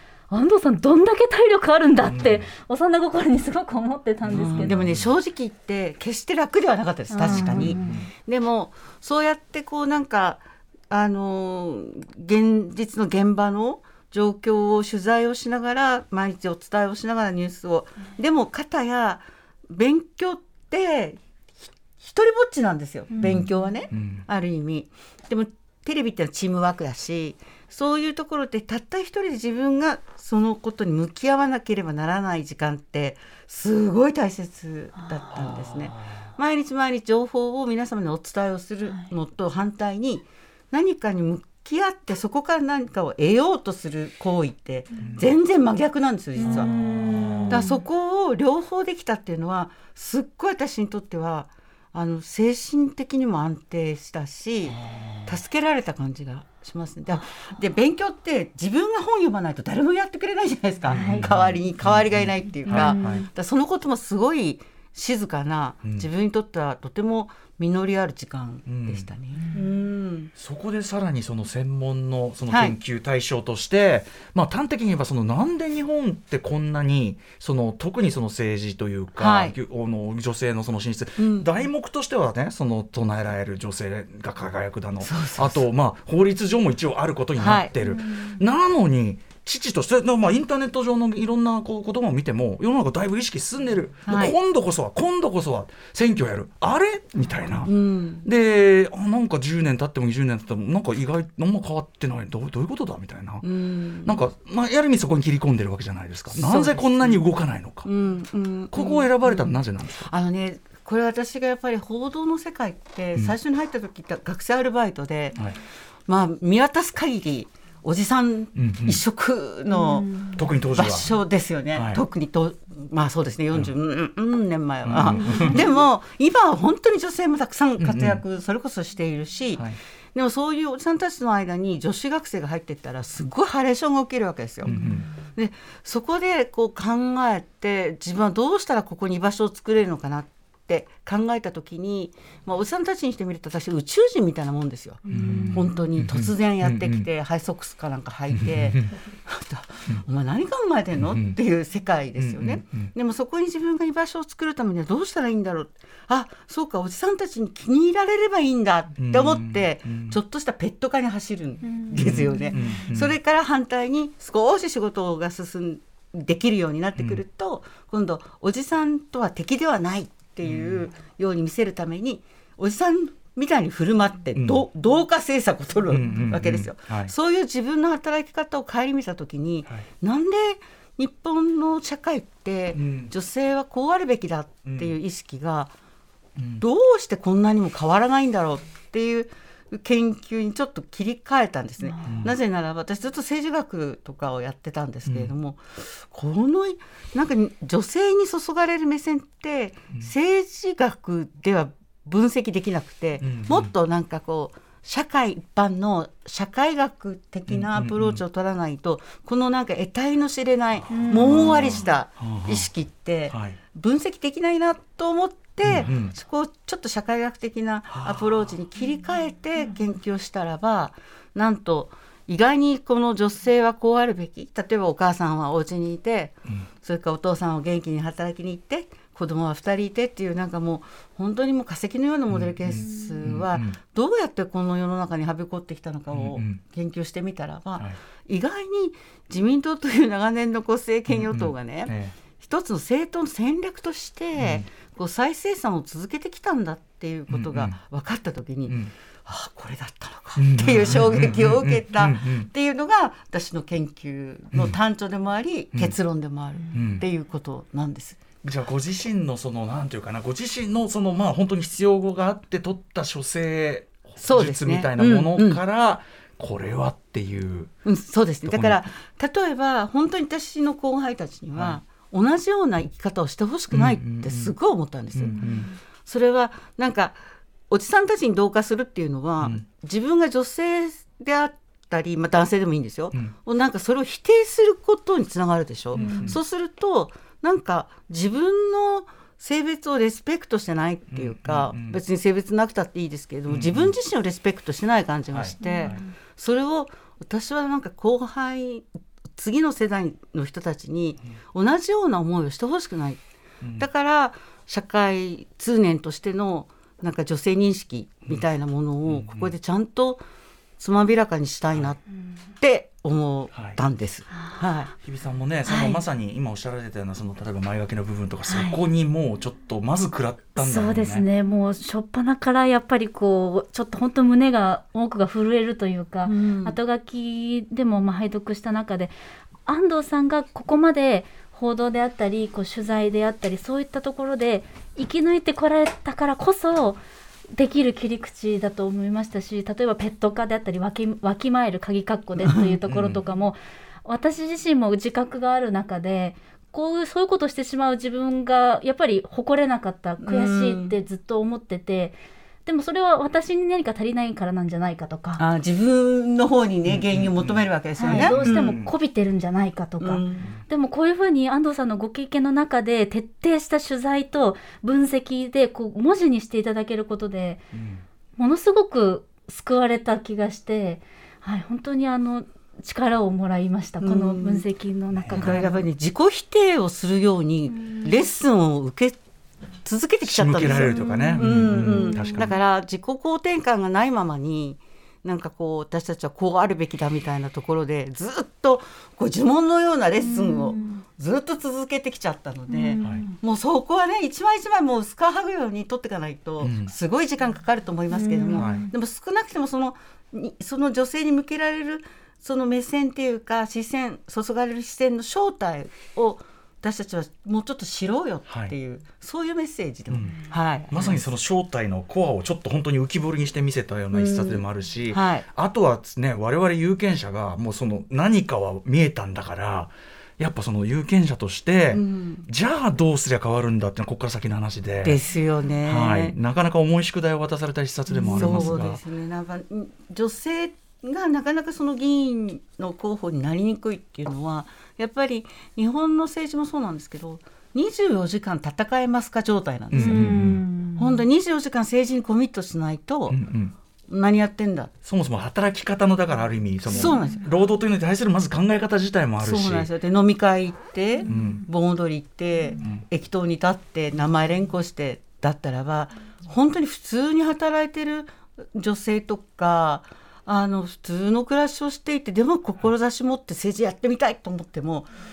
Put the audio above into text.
安藤さんどんだけ体力あるんだって、幼心にすごく思ってたんですけど、でもね正直言って決して楽ではなかったです確かに。でもそうやってこうなんかあのー現実の現場の状況を取材をしながら毎日お伝えをしながらニュースを。でも方や勉強ってひ一人ぼっちなんですよ。勉強はね、うん。ある意味。でもテレビってのはチームワークだしそういうところでたった一人で自分がそのことに向き合わなければならない時間ってすごい大切だったんですね。毎日毎日情報を皆様にお伝えをするのと反対に何かに向き合ってそこから何かを得ようとする行為って全然真逆なんですよ実は。だからそこを両方できたっていうのはすっごい私にとってはあの精神的にも安定したし助けられた感じがしますね。だで勉強って自分が本読まないと誰もやってくれないじゃないですか、代わりに代わりがいないっていうか,、はい。はい。だからそのこともすごい静かな、うん。自分にとってはとても実りある時間でしたね。うん。そこでさらにその専門のそのはい。研究対象として、まあ端的に言えばそのなんで日本ってこんなにその特にその政治というか、はい。あの女性のその進出、うん。題目としてはねその唱えられる女性が輝くだの。そうそうそう。あとまあ法律上も一応あることになってる、なのに父として、まあ、インターネット上のいろんなこう言葉を見ても世の中だいぶ意識進んでる、はい。今度こそは今度こそは選挙やる。あれ？みたいな。うん。であなんか10年経っても20年経ってもなんか意外何も変わってない。どうどういうことだ？みたいな、うん。なんか、まあ、やる意味そこに切り込んでるわけじゃないですか。なぜこんなに動かないのか、うん。うん。ここを選ばれたのはなぜなんですか、あのねこれ私がやっぱり報道の世界って最初に入った時って学生アルバイトで、はい、まあ見渡す限りおじさん一色の場所ですよね、はい。特にとまあそうですね。40、うんうん年前は、でも今は本当に女性もたくさん活躍、それこそしているし、はい。でもそういうおじさんたちの間に女子学生が入っていったらすごいハレーションが起きるわけですよ。でそこでこう考えて自分はどうしたらここに居場所を作れるのかなって考えた時に、まあ、おじさんたちにしてみると私宇宙人みたいなもんですよ。本当に。突然やってきて、ハイソックスかなんか履いて「お前何考えてんの?」っていう世界ですよね。でもそこに自分が居場所を作るためにはどうしたらいいんだろう？あそうかおじさんたちに気に入られればいいんだって思って、ちょっとしたペット化に走るんですよね。それから反対に少し仕事が進んできるようになってくると、今度おじさんとは敵ではないっていうように見せるためにおじさんみたいに振る舞って、ど同化政策を取うんうんうんるわけですよ。はい。そういう自分の働き方を顧みた時に、はい。なんで日本の社会ってうん。女性はこうあるべきだっていう意識がうん。どうしてこんなにも変わらないんだろうっていう研究にちょっと切り替えたんですね。なぜならば私ずっと政治学とかをやってたんですけれども、このなんか女性に注がれる目線って政治学では分析できなくて、うん。もっとなんかこう社会一般の社会学的なアプローチを取らないと、このなんか得体の知れないもんわりした意識ってはい。分析できないなと思って、そこをちょっと社会学的なアプローチに切り替えて研究をしたらばなんと意外にこの女性はこうあるべき？例えばお母さんはお家にいて、それからお父さんは元気に働きに行って子供は2人いてっていうなんかもう本当にもう化石のようなモデルケースはどうやってこの世の中にはびこってきたのかを研究してみたらば、はい。意外に自民党という長年の政権与党がね、え一つの政党の戦略として、こう再生産を続けてきたんだっていうことが分かった時に、ああこれだったのかっていう衝撃を受けたっていうのが私の研究の端緒でもあり、うん。結論でもあるうんっていうことなんです。じゃあご自身のそのなんていうかなご自身のそのまあ本当に必要があって取った処世術みたいなものから、これはっていう。うん、そうですね。だから例えば本当に私の後輩たちには、同じような生き方をしてほしくないってすごい思ったんですよ。それはなんかおじさんたちに同化するっていうのは、うん。自分が女性であったり、まあ、男性でもいいんですよ、うん。なんかそれを否定することにつながるでしょ、ん。そうするとなんか自分の性別をレスペクトしてないっていうか、別に性別なくたっていいですけれども、自分自身をレスペクトしてない感じがして、それを私はなんか後輩次の世代の人たちに同じような思いをしてほしくない、だから社会通念としてのなんか女性認識みたいなものをここでちゃんとつまびらかにしたいなって思ったんです。はい。日比さんもねその、はい。まさに今おっしゃられたようなその例えば前書きの部分とか、はいそこにもうちょっとまず食らったんだ。そうですね。もう初っ端からやっぱりこうちょっと本当胸が多くが震えるというか、うん。後書きでもまあ拝読した中で安藤さんがここまで報道であったりこう取材であったりそういったところで生き抜いてこられたからこそできる切り口だと思いましたし例えばペット科であったりわきわきまえる鍵括弧でというところとかも、私自身も自覚がある中でこういうそういうことをしてしまう自分がやっぱり誇れなかった悔しいってずっと思ってて、でもそれは私に何か足りないからなんじゃないかとか、あ自分の方にね原因を求めるわけですよね。はい、どうしてうんもこびてるんじゃないかとか、うん。でもこういうふうに安藤さんのご経験の中で徹底した取材と分析でこう文字にしていただけることでうん。ものすごく救われた気がして、はい、本当にあの力をもらいました、この分析の中から。だからやっぱりね自己否定をするようにレッスンを受け続けてきちゃったんですよ。るとかね。うんうん。確かに。だから自己肯定感がないままになんかこう私たちはこうあるべきだみたいなところでずっとこう呪文のようなレッスンをずっと続けてきちゃったので、はい。もうそこはね一枚一枚もうスカー剥ぐように取っていかないとうん。すごい時間かかると思いますけれども、でも少なくてもそのにその女性に向けられるその目線っていうか視線注がれる視線の正体を私たちはもうちょっと知ろうよっていう、そういうメッセージでも、うん。はい、まさにその正体のコアをちょっと本当に浮き彫りにして見せたような一冊でもあるし、はい。あとはですね我々有権者がもうその何かは見えたんだからやっぱその有権者として、うん。じゃあどうすりゃ変わるんだっていうのはここから先の話で。ですよね。はい、なかなか重い宿題を渡された一冊でもありますが。そうですね。なんかん女性がなかなかその議員の候補になりにくいっていうのはやっぱり日本の政治もそうなんですけど24時間戦えますか状態なんですよ。本当に24時間政治にコミットしないとうんうん。何やってんだ、そもそも働き方のだからある意味そのそうなんですよ。労働というのに対するまず考え方自体もあるし。そうなんですよ。で飲み会行って、ん。盆踊り行って、ん。駅頭に立って名前連呼してだったらば本当に普通に働いてる女性とかあの普通の暮らしをしていてでも志持って政治やってみたいと思っても